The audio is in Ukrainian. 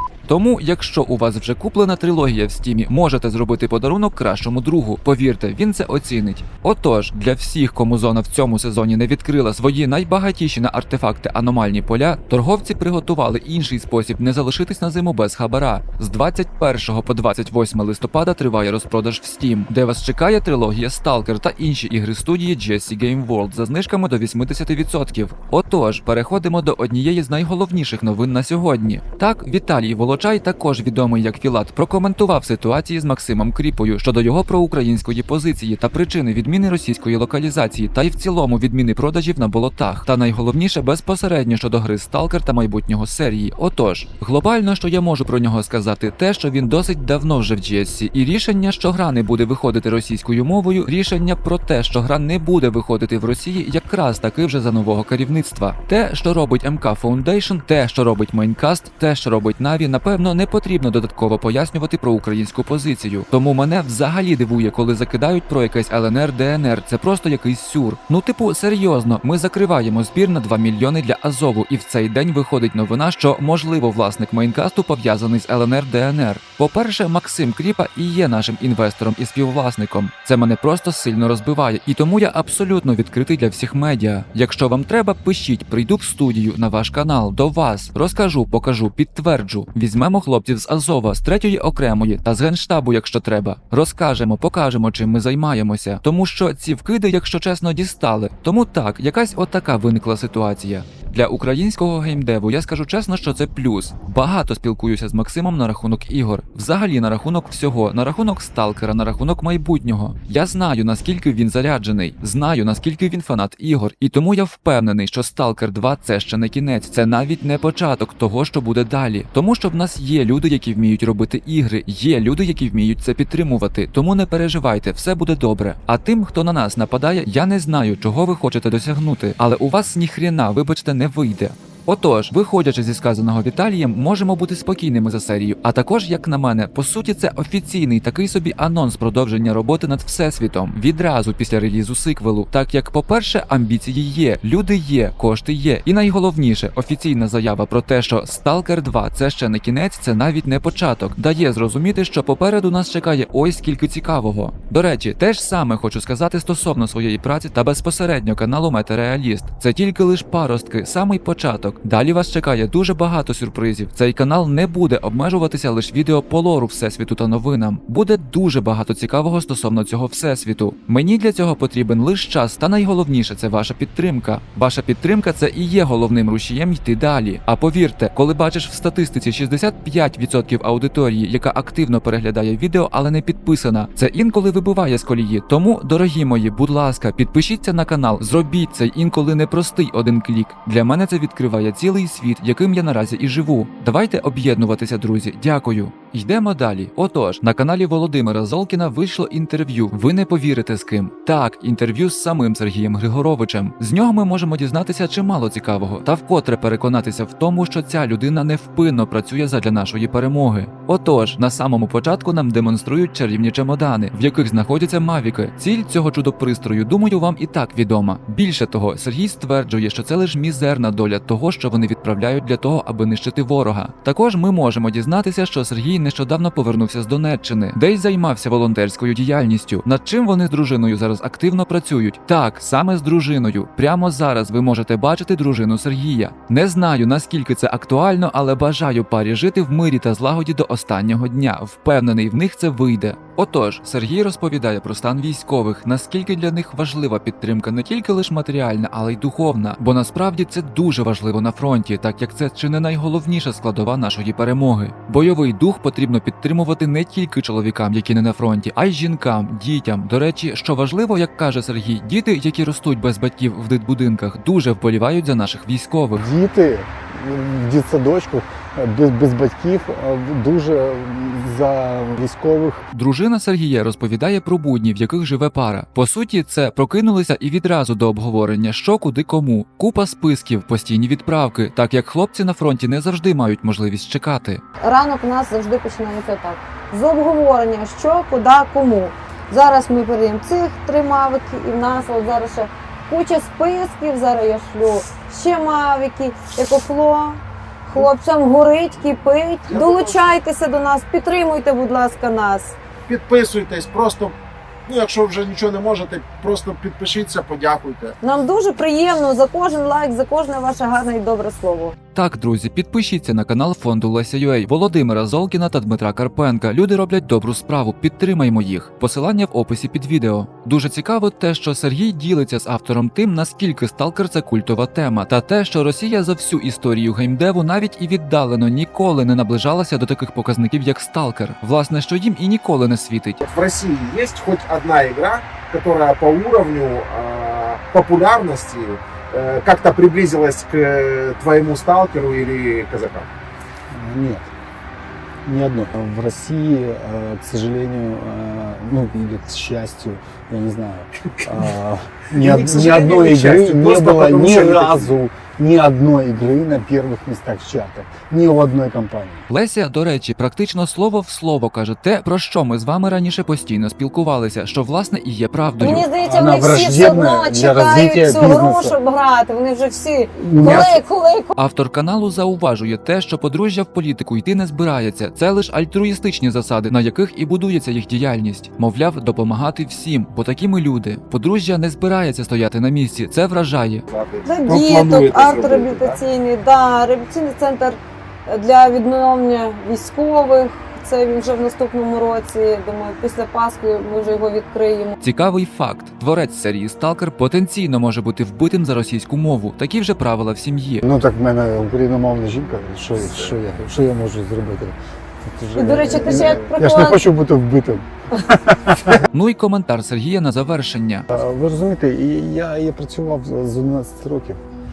тому, якщо у вас вже куплена трилогія в стімі, можете зробити подарунок кращому другу. Повірте, він це оцінить. Отож, для всіх, кому зона в цьому сезоні не відкрила свої найбагатіші на артефакти аномальні поля, торговці приготували інший спосіб не залишитись на зиму без хабара. З 21 по 28 листопада триває розпродаж в Steam, де вас чекає трилогія Stalker та інші ігри студії GSC Game World за знижками до 80%. Отож, переходимо до однієї з найголовніших новин на сьогодні. Так, Віталій Волочай, також відомий як Філат, прокоментував ситуації з Максимом Кріпою щодо його проукраїнської позиції та причини відміни російської локалізації, та й в цілому відміни продажів на болотах. Та найголовніше безпосередньо щодо гри Сталкер та майбутнього серії. Отож, глобально, що я можу про нього сказати, те, що він досить давно вже в GSC, і рішення, що гра не буде виходити російською мовою, рішення про те, що гра не буде виходити в Росії, якраз таки вже за нового керівництва. Те, що робить МК Foundation, те, що робить Майнкаст, те, що робить Наві, напевно, не потрібно додатково пояснювати про українську позицію. Тому мене взагалі дивує, коли закидають про якесь ЛНР, ДНР. Це просто якийсь сюр. Ну, типу, серйозно, ми закриваємо збір на 2 мільйони для Азову, і в цей день виходить новина, що можливо власник Майнкасту пов'язаний з ЛНР ДНР. По-перше, Максим Кріпа і є нашим інвестором і співвласником. Це мене просто сильно розбиває, і тому я абсолютно відкритий для всіх медіа. Якщо вам треба, пишіть, прийду в студію на ваш канал до вас. Розкажу, покажу, підтверджу. Візьмемо хлопців з Азова, з третьої окремої та з генштабу, якщо треба. Розкажемо, покажемо, чим ми займаємося. Тому що ці вкиди, якщо чесно, дістали. Тому так, якась отака виникла ситуація. Для українського геймдеву я скажу чесно, що це плюс. Багато спілкуюся з Максимом на рахунок ігор. Взагалі на рахунок всього, на рахунок сталкера, на рахунок майбутнього. Я знаю наскільки він заряджений, знаю наскільки він фанат ігор, і тому я впевнений, що Stalker 2 це ще не кінець, це навіть не початок того, що буде далі. Тому що в нас є люди, які вміють робити ігри, є люди, які вміють це підтримувати. Тому не переживайте, все буде добре. А тим, хто на нас нападає, я не знаю, чого ви хочете досягнути, але у вас ніхрена, вибачте, не вийде. Отож, виходячи зі сказаного Віталієм, можемо бути спокійними за серію. А також, як на мене, по суті, це офіційний такий собі анонс продовження роботи над всесвітом відразу після релізу сиквелу. Так як, по-перше, амбіції є, люди є, кошти є. І найголовніше, офіційна заява про те, що Stalker 2 це ще не кінець, це навіть не початок. Дає зрозуміти, що попереду нас чекає ось скільки цікавого. До речі, те ж саме хочу сказати стосовно своєї праці та безпосередньо каналу Метереаліст. Це тільки лиш паростки, самий початок. Далі вас чекає дуже багато сюрпризів. Цей канал не буде обмежуватися лише відео по лору всесвіту та новинам. Буде дуже багато цікавого стосовно цього всесвіту. Мені для цього потрібен лише час, та найголовніше це ваша підтримка. Ваша підтримка це і є головним рушієм йти далі. А повірте, коли бачиш в статистиці 65% аудиторії, яка активно переглядає відео, але не підписана, це інколи вибиває з колії. Тому, дорогі мої, будь ласка, підпишіться на канал, зробіть цей інколи непростий один клік. Для мене це відкриває цілий світ, яким я наразі і живу. Давайте об'єднуватися, друзі. Дякую. Йдемо далі. Отож, на каналі Володимира Золкіна вийшло інтерв'ю. Ви не повірите з ким. Так, інтерв'ю з самим Сергієм Григоровичем. З нього ми можемо дізнатися чимало цікавого, та вкотре переконатися в тому, що ця людина невпинно працює задля нашої перемоги. Отож, на самому початку нам демонструють чарівні чемодани, в яких знаходяться мавіки. Ціль цього чудопристрою, думаю, вам і так відома. Більше того, Сергій стверджує, що це лише мізерна доля того, що вони відправляють для того, аби нищити ворога. Також ми можемо дізнатися, що Сергій нещодавно повернувся з Донеччини, де й займався волонтерською діяльністю. Над чим вони з дружиною зараз активно працюють? Так, саме з дружиною. Прямо зараз ви можете бачити дружину Сергія. Не знаю наскільки це актуально, але бажаю парі жити в мирі та злагоді до останнього дня. Впевнений, в них це вийде. Отож, Сергій розповідає про стан військових, наскільки для них важлива підтримка не тільки лише матеріальна, але й духовна. Бо насправді це дуже важливо на фронті, так як це чи не найголовніша складова нашої перемоги. Бойовий дух потрібно підтримувати не тільки чоловікам, які не на фронті, а й жінкам, дітям. До речі, що важливо, як каже Сергій, діти, які ростуть без батьків в дитбудинках, дуже вболівають за наших військових. Діти в дитсадочку без, без батьків е, дуже за військових. Дружина Сергія розповідає про будні, в яких живе пара. По суті, це прокинулися і відразу до обговорення, що куди кому. Купа списків, постійні відправки, так як хлопці на фронті не завжди мають можливість чекати. Ранок у нас завжди починається так. З обговорення, що, куди, кому. Зараз ми передаємо цих три мавики, і в нас от зараз ще куча списків. Зараз я шлю ще мавики, екофло. Хлопцям горить, кипить. Долучайтеся до нас, підтримуйте, будь ласка, нас. підписуйтесь, просто, ну якщо вже нічого не можете, просто підпишіться, подякуйте. Нам дуже приємно за кожен лайк, за кожне ваше гарне і добре слово. Так, друзі, підпишіться на канал фонду Леся.UA, Володимира Золкіна та Дмитра Карпенка. Люди роблять добру справу. Підтримаймо їх. Посилання в описі під відео. Дуже цікаво те, що Сергій ділиться з автором тим, наскільки сталкер це культова тема, та те, що Росія за всю історію геймдеву навіть і віддалено ніколи не наближалася до таких показників, як сталкер. Власне, що їм і ніколи не світить. В России есть хоть одна игра, которая по уровню популярности э, как-то приблизилась к э, твоему сталкеру или казакам? Нет. Ни одной. В России, э, к сожалению, э, ну или к счастью, я не знаю, а, ни, одной игры не было ни разу ні одної ігри на перших містах чата, ні у одної компанії. Леся, до речі, практично слово в слово каже те, про що ми з вами раніше постійно спілкувалися, що власне і є правдою. Мені здається, Вона вони всі все одно чекають цю гру, щоб грати. Вони вже всі коли, коли, коли. автор каналу зауважує те, що подружжя в політику йти не збирається. Це лише альтруїстичні засади, на яких і будується їх діяльність. Мовляв, допомагати всім, бо такі ми люди. Подружжя не збирається стояти на місці. Це вражає. Для Ну, діток, арт-реабілітаційний, да, реабілітаційний центр для відновлення військових. Це він вже в наступному році. Думаю, після Пасхи ми вже його відкриємо. Цікавий факт: творець серії Сталкер потенційно може бути вбитим за російську мову. Такі вже правила в сім'ї. ну так в мене україномовна жінка. Що, що, я, що я можу зробити? І, до речі, ти ще як я ж не хочу бути вбитим. Ну і коментар Сергія на завершення. А, Ви розумієте, і я, я працював з 11 років,